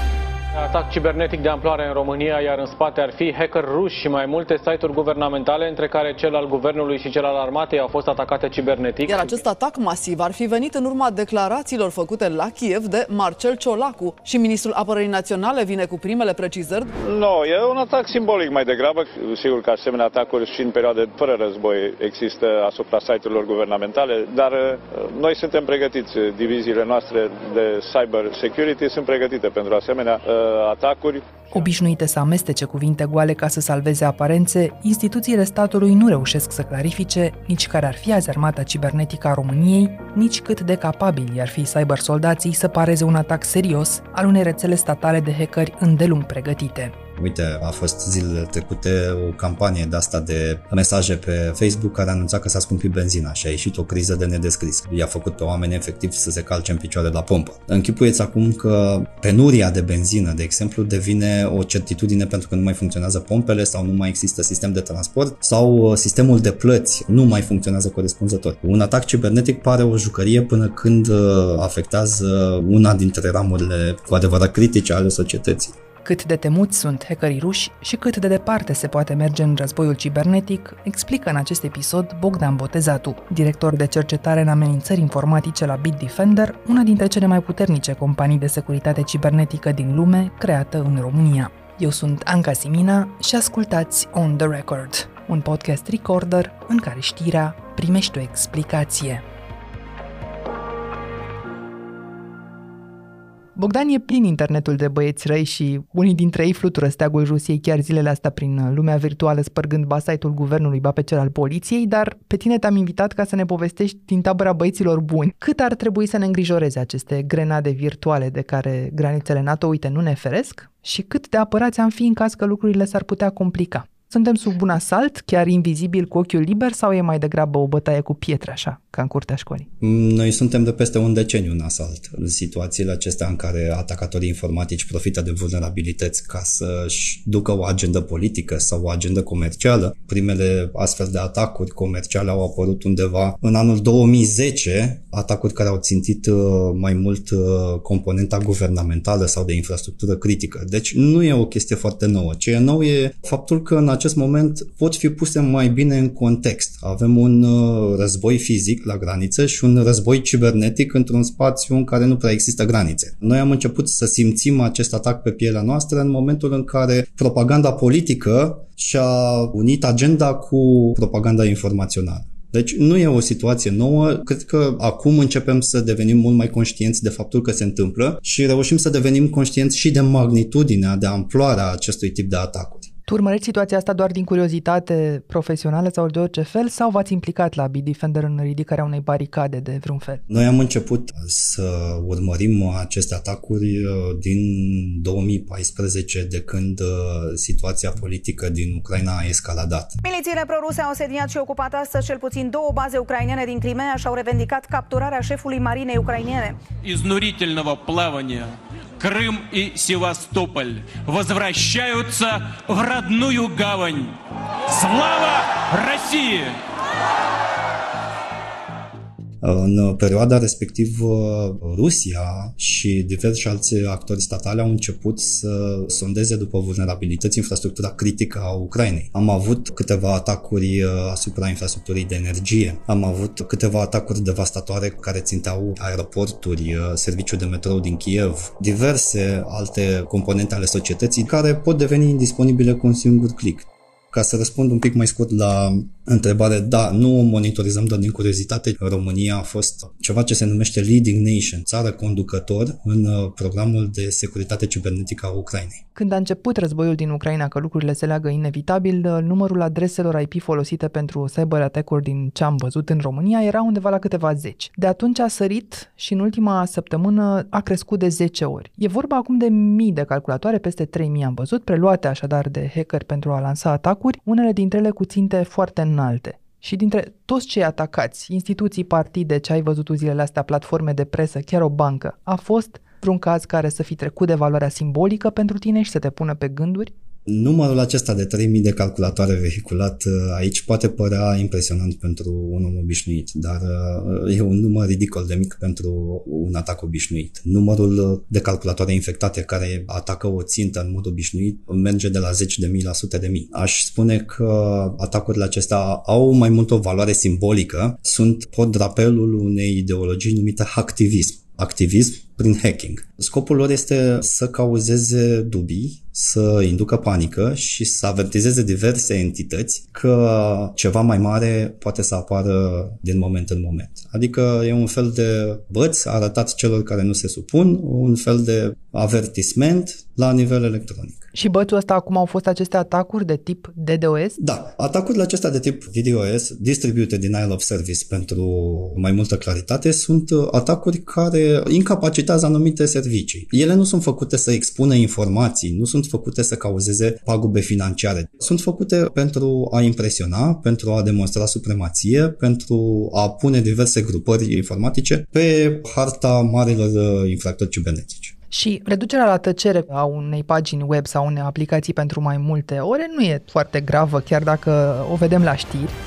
Atac cibernetic de amploare în România, iar în spate ar fi hacker ruși și mai multe site-uri guvernamentale, între care cel al guvernului și cel al armatei au fost atacate cibernetic. Iar acest atac masiv ar fi venit în urma declarațiilor făcute la Kiev de Marcel Ciolacu și ministrul apărării naționale vine cu primele precizări. Nu, no, e un atac simbolic mai degrabă. Sigur că asemenea atacuri și în perioade fără război există asupra site-urilor guvernamentale, dar uh, noi suntem pregătiți. Diviziile noastre de cyber security sunt pregătite pentru asemenea uh, atacuri. Obișnuite să amestece cuvinte goale ca să salveze aparențe, instituțiile statului nu reușesc să clarifice nici care ar fi azi armata cibernetică a României, nici cât de capabili ar fi cybersoldații să pareze un atac serios al unei rețele statale de hackeri îndelung pregătite. Uite, a fost zilele trecute o campanie de asta de mesaje pe Facebook care anunța că s-a scumpit benzina și a ieșit o criză de nedescris. I-a făcut pe oameni efectiv să se calce în picioare la pompă. Închipuieți acum că penuria de benzină, de exemplu, devine o certitudine pentru că nu mai funcționează pompele sau nu mai există sistem de transport sau uh, sistemul de plăți nu mai funcționează corespunzător. Un atac cibernetic pare o jucărie până când uh, afectează una dintre ramurile cu adevărat critice ale societății cât de temuți sunt hackerii ruși și cât de departe se poate merge în războiul cibernetic, explică în acest episod Bogdan Botezatu, director de cercetare în amenințări informatice la Bitdefender, una dintre cele mai puternice companii de securitate cibernetică din lume, creată în România. Eu sunt Anca Simina și ascultați On The Record, un podcast recorder în care știrea primește o explicație. Bogdan e plin internetul de băieți răi și unii dintre ei flutură steagul Rusiei chiar zilele astea prin lumea virtuală spărgând ba site-ul guvernului, ba pe cel al poliției, dar pe tine te-am invitat ca să ne povestești din tabăra băieților buni. Cât ar trebui să ne îngrijoreze aceste grenade virtuale de care granițele NATO, uite, nu ne feresc? Și cât de apărați am fi în caz că lucrurile s-ar putea complica? Suntem sub un asalt, chiar invizibil cu ochiul liber, sau e mai degrabă o bătaie cu pietre așa, ca în curtea școlii? Noi suntem de peste un deceniu în asalt. În situațiile acestea în care atacatorii informatici profită de vulnerabilități ca să-și ducă o agendă politică sau o agendă comercială, primele astfel de atacuri comerciale au apărut undeva în anul 2010, atacuri care au țintit uh, mai mult uh, componenta guvernamentală sau de infrastructură critică. Deci nu e o chestie foarte nouă. Ce e nou e faptul că în acest moment pot fi puse mai bine în context. Avem un uh, război fizic la graniță și un război cibernetic într-un spațiu în care nu prea există granițe. Noi am început să simțim acest atac pe pielea noastră în momentul în care propaganda politică și-a unit agenda cu propaganda informațională. Deci nu e o situație nouă, cred că acum începem să devenim mult mai conștienți de faptul că se întâmplă și reușim să devenim conștienți și de magnitudinea, de amploarea acestui tip de atacuri. Tu urmărești situația asta doar din curiozitate profesională sau de orice fel sau v-ați implicat la Bitdefender în ridicarea unei baricade de vreun fel? Noi am început să urmărim aceste atacuri uh, din 2014 de când uh, situația politică din Ucraina a escaladat. Milițiile proruse au sediat și ocupat astăzi cel puțin două baze ucrainene din Crimea și au revendicat capturarea șefului marinei ucrainene. Iznuritelnava plavania Крым и Севастополь возвращаются в родную гавань. Слава России! În perioada respectivă, Rusia și diversi alți actori statali au început să sondeze după vulnerabilități infrastructura critică a Ucrainei. Am avut câteva atacuri uh, asupra infrastructurii de energie, am avut câteva atacuri devastatoare care ținteau aeroporturi, uh, serviciul de metrou din Kiev, diverse alte componente ale societății care pot deveni indisponibile cu un singur click. Ca să răspund un pic mai scurt la întrebare, da, nu o monitorizăm doar din curiozitate. România a fost ceva ce se numește Leading Nation, țară conducător în uh, programul de securitate cibernetică a Ucrainei. Când a început războiul din Ucraina, că lucrurile se leagă inevitabil, uh, numărul adreselor IP folosite pentru cyber attack-uri din ce am văzut în România era undeva la câteva zeci. De atunci a sărit și în ultima săptămână a crescut de 10 ori. E vorba acum de mii de calculatoare, peste 3000 am văzut, preluate așadar de hacker pentru a lansa atacuri, unele dintre ele cu ținte foarte înalte. Și dintre toți cei atacați, instituții, partide, ce ai văzut zilele astea, platforme de presă, chiar o bancă, a fost vreun caz care să fi trecut de valoarea simbolică pentru tine și să te pună pe gânduri? Numărul acesta de 3000 de calculatoare vehiculat uh, aici poate părea impresionant pentru un om obișnuit, dar uh, e un număr ridicol de mic pentru un atac obișnuit. Numărul de calculatoare infectate care atacă o țintă în mod obișnuit merge de la 10 de mii la sute de mii. Aș spune că atacurile acestea au mai mult o valoare simbolică, sunt pod drapelul unei ideologii numite hacktivism activism prin hacking. Scopul lor este să cauzeze dubii, să inducă panică și să avertizeze diverse entități că ceva mai mare poate să apară din moment în moment. Adică e un fel de băț arătat celor care nu se supun, un fel de avertisment la nivel electronic. Și bățul ăsta acum au fost aceste atacuri de tip DDoS? Da, atacurile acestea de tip DDoS, Distributed Denial of Service pentru mai multă claritate, sunt atacuri care incapacitează anumite servicii. Ele nu sunt făcute să expună informații, nu sunt făcute să cauzeze pagube financiare. Sunt făcute pentru a impresiona, pentru a demonstra supremație, pentru a pune diverse grupări informatice pe harta marilor infractori cibernetici. Și reducerea la tăcere a unei pagini web sau unei aplicații pentru mai multe ore nu e foarte gravă, chiar dacă o vedem la știri.